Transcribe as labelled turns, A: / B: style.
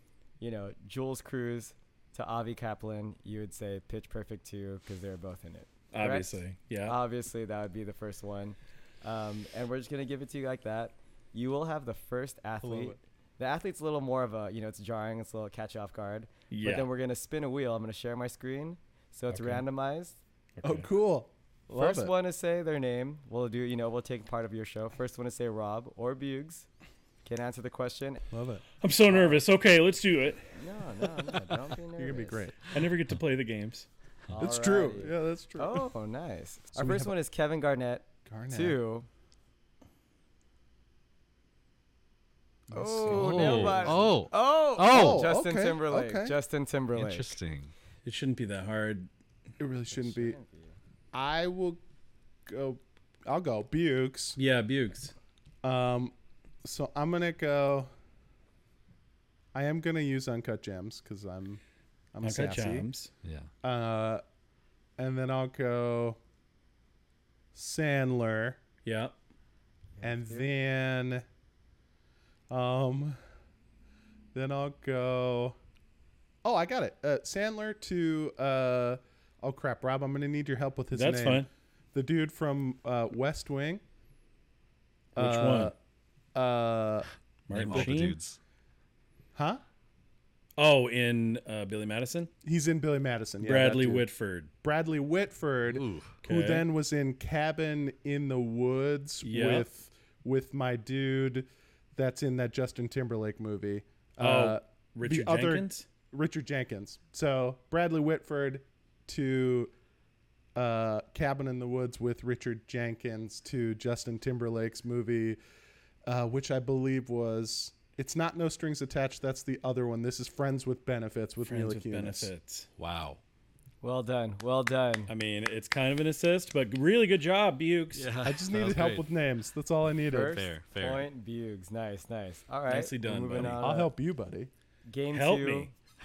A: you know, Jules Cruz to Avi Kaplan, you would say Pitch Perfect 2 because they're both in it. correct?
B: Obviously, yeah.
C: Uh,
A: Obviously, that would be the first one. Um, and we're just going to give it to you like that. You will have the first athlete.
C: it.
A: The athlete's a little more of a, you know, it's jarring, it's a little catch you off guard. But
B: Yeah.
A: then we're going to spin a wheel. I'm going to share my screen. So it's
B: Okay.
A: randomized.
C: Oh, cool. Love
A: First
C: it.
A: one to say their name. We'll do, you know, we'll take part of your show. First one to say Rob or Bugs can answer the question.
C: Love it.
B: I'm so nervous. Okay, let's do it.
A: No, no, no. Don't be nervous.
C: You're gonna be great.
B: I never get to play the games.
C: It's true.
A: Alrighty.
C: Yeah, that's true.
A: Oh, nice.
C: So
A: Our
C: we
A: first
C: have
A: one is Kevin Garnett.
C: Garnett.
A: Two.
C: Let's see.
A: Oh,
D: Oh,
A: nobody.
D: oh,
A: oh,
D: oh,
A: Justin
C: okay,
A: Timberlake.
C: okay.
A: Justin Timberlake.
D: Interesting.
B: It shouldn't be that hard.
C: It really shouldn't be. I will go. I'll go Bukes.
B: Yeah, Bukes.
C: Um, so I'm gonna go. I am gonna use uncut gems because I'm, I'm
B: Uncut
C: sassy.
B: Gems.
D: Yeah.
C: Uh, and then I'll go. Sandler,
B: Yeah.
C: and then, um, then I'll go. Oh, I got it. Uh, Sandler to uh, oh crap, Rob, I'm gonna need your help with his
B: That's
C: name.
B: fine.
C: The dude from uh, West Wing.
B: Which
C: Uh, Uh,
B: one?
D: Name all the
B: Martin Sheen?
D: dudes.
C: huh?
B: Oh, in uh, Billy Madison?
C: He's in Billy Madison. Yeah, that
B: Bradley
C: dude.
B: Whitford.
C: Bradley Whitford,
D: Ooh.
C: who
B: Okay.
C: then was in Cabin in the Woods
B: Yeah.
C: with with my dude that's in that Justin Timberlake movie. Uh,
B: Oh, Richard
C: other-
B: Jenkins?
C: Richard Jenkins. So Bradley Whitford to uh, Cabin in the Woods with Richard Jenkins to Justin Timberlake's movie, uh, which I believe was it's not No Strings Attached. That's the other one. This is Friends with Benefits with
B: Friends
C: Mila
B: with
C: Kunis.
B: benefits.
D: Wow.
A: Well done. Well done.
B: I mean, it's kind of an assist, but really good job, Bukes.
C: I just
D: that was
C: needed help
D: great.
C: with names. That's all I needed.
A: First
D: Fair, fair.
A: point, Bugs. Nice, nice. All right.
B: Nicely
A: we're
B: done,
A: Moving
B: buddy.
A: on
C: I'll
A: up.
C: help you, buddy.
A: Game
B: Help
A: two.
B: me.